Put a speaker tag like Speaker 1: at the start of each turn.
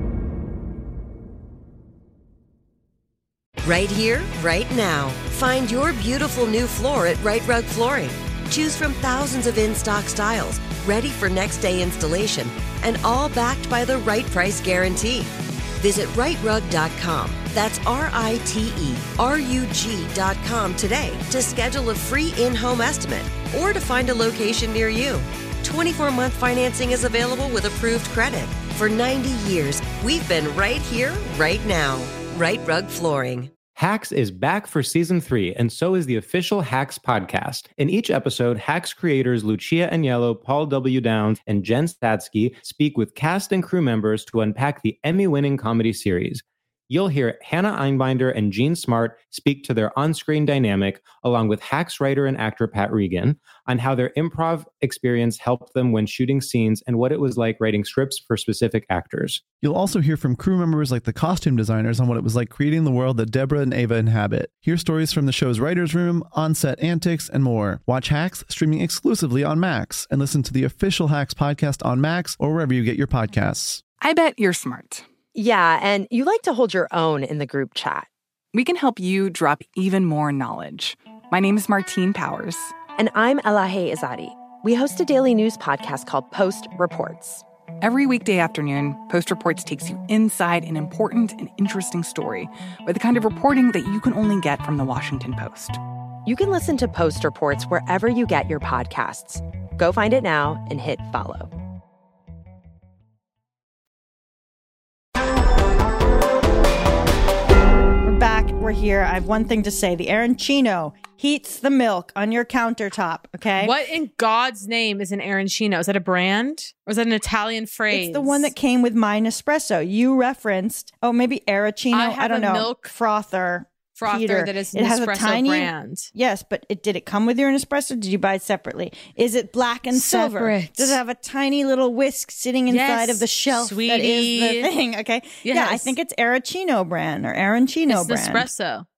Speaker 1: Right here, right now. Find your beautiful new floor at Right Rug Flooring. Choose from thousands of in stock styles, ready for next day installation, and all backed by the right price guarantee. Visit rightrug.com. That's R I T E R U G.com today to schedule a free in home estimate or to find a location near you. 24 month financing is available with approved credit. For 90 years, we've been right here, right now. Right Rug Flooring.
Speaker 2: Hacks is back for season three, and so is the official Hacks podcast. In each episode, Hacks creators Lucia Agnello, Paul W. Downs, and Jen Statsky speak with cast and crew members to unpack the Emmy winning comedy series. You'll hear Hannah Einbinder and Gene Smart speak to their on screen dynamic, along with Hacks writer and actor Pat Regan, on how their improv experience helped them when shooting scenes and what it was like writing scripts for specific actors.
Speaker 3: You'll also hear from crew members like the costume designers on what it was like creating the world that Deborah and Ava inhabit. Hear stories from the show's writer's room, on set antics, and more. Watch Hacks streaming exclusively on Max and listen to the official Hacks podcast on Max or wherever you get your podcasts.
Speaker 4: I bet you're smart.
Speaker 5: Yeah, and you like to hold your own in the group chat.
Speaker 4: We can help you drop even more knowledge. My name is Martine Powers.
Speaker 5: And I'm Elahe Izadi. We host a daily news podcast called Post Reports.
Speaker 4: Every weekday afternoon, Post Reports takes you inside an important and interesting story with the kind of reporting that you can only get from the Washington Post.
Speaker 5: You can listen to Post Reports wherever you get your podcasts. Go find it now and hit follow.
Speaker 6: We're back. We're here. I have one thing to say. The arancino heats the milk on your countertop. Okay.
Speaker 7: What in God's name is an arancino? Is that a brand or is that an Italian phrase?
Speaker 6: It's the one that came with my Nespresso. You referenced. Oh, maybe arancino.
Speaker 7: I
Speaker 6: I,
Speaker 7: have
Speaker 6: don't
Speaker 7: a
Speaker 6: know.
Speaker 7: milk
Speaker 6: frother.
Speaker 7: frother
Speaker 6: heater.
Speaker 7: that is
Speaker 6: It has a
Speaker 7: Nespresso
Speaker 6: tiny-
Speaker 7: brand.
Speaker 6: Yes, but it did it come with your Nespresso? Did you buy it separately? Is it black and silver?
Speaker 7: Separate.
Speaker 6: Does it have a tiny little whisk sitting inside
Speaker 7: Yes,
Speaker 6: of the shelf that is
Speaker 7: sweetie.
Speaker 6: the thing? Okay. Yeah, I
Speaker 7: Yes.
Speaker 6: think it's Arancino brand or Arancino
Speaker 7: it's
Speaker 6: brand.
Speaker 7: Nespresso.